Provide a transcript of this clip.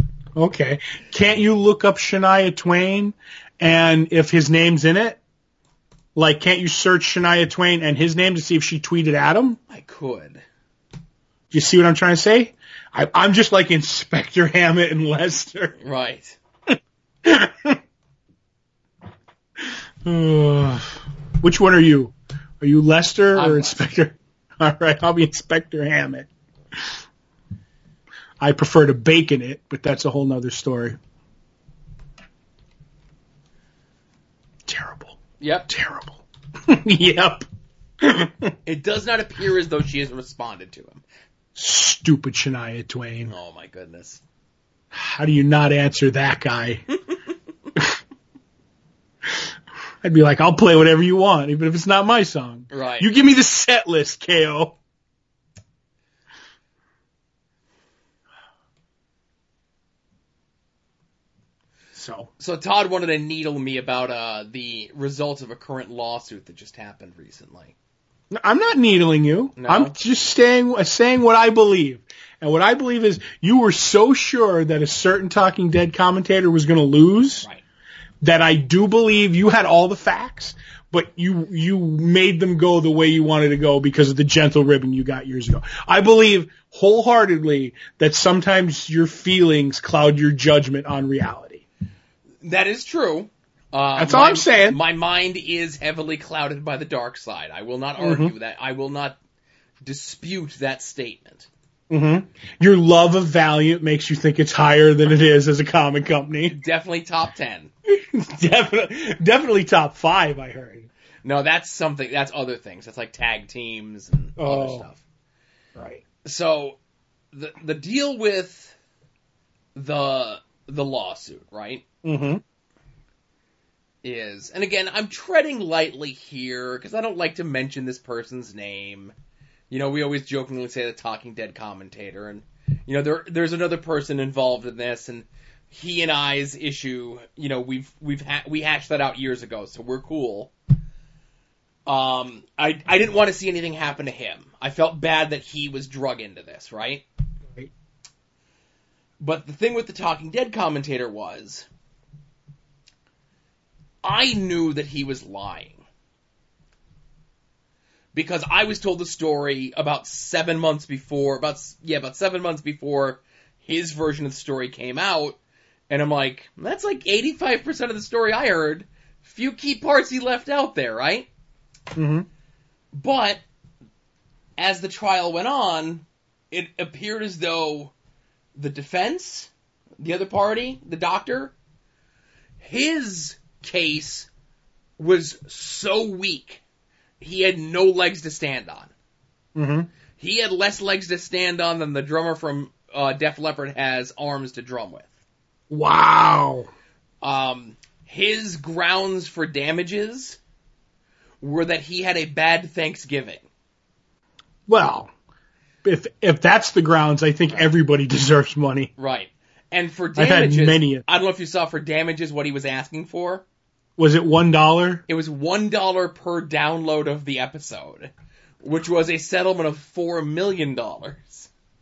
Okay. Can't you look up Shania Twain and if his name's in it? Like, can't you search Shania Twain and his name to see if she tweeted at him? I could. Do you see what I'm trying to say? I, I'm just like Inspector Hammett and Lester. Right. Ugh. Which one are you? Are you Lester I'm or Lester. Inspector? All right, I'll be Inspector Hammett. I prefer to bacon it, but that's a whole nother story. Terrible. Yep. Terrible. yep. It does not appear as though she has responded to him. Stupid Shania Twain. Oh my goodness. How do you not answer that guy? I'd be like, I'll play whatever you want, even if it's not my song. Right. You give me the set list, KO. So, so Todd wanted to needle me about uh, the results of a current lawsuit that just happened recently. no, I'm not needling you. No. I'm just saying, saying what I believe. And what I believe is you were so sure that a certain Talking Dead commentator was going to lose Right. that I do believe you had all the facts, but you you made them go the way you wanted to go because of the gentle ribbon you got years ago. I believe wholeheartedly that sometimes your feelings cloud your judgment on reality. That is true. Uh, That's my, all I'm saying. My mind is heavily clouded by the dark side. I will not Mm-hmm. argue that. I will not dispute that statement. Your love of Valiant makes you think it's higher than it is as a comic company. Definitely top ten. definitely, definitely top five. I heard. No, that's something. That's other things. That's like tag teams and other Oh. stuff. Right. So the the deal with the the lawsuit, right? Mm-hmm. is, and again, I'm treading lightly here because I don't like to mention this person's name. You know, we always jokingly say the Talking Dead commentator, and you know, there there's another person involved in this, and he and I's issue. You know, we've we've ha- we hashed that out years ago, so we're cool. Um, I I didn't want to see anything happen to him. I felt bad that he was drug into this, right? Right. But the thing with the Talking Dead commentator was I knew that he was lying. Because I was told the story about seven months before, about, s- yeah, about seven months before his version of the story came out. And I'm like, that's like 85% of the story I heard. Few key parts he left out there, right? Mm-hmm. But as the trial went on, it appeared as though the defense, the other party, the doctor, his case was so weak. He had no legs to stand on. Mm-hmm. He had less legs to stand on than the drummer from uh, Def Leppard has arms to drum with. Wow. Um, his grounds for damages were that he had a bad Thanksgiving. Well, if if that's the grounds, I think everybody deserves money. Right. And for I've had damages, many. I don't know if you saw for damages what he was asking for. Was it one dollar? It was one dollar per download of the episode, which was a settlement of four million dollars.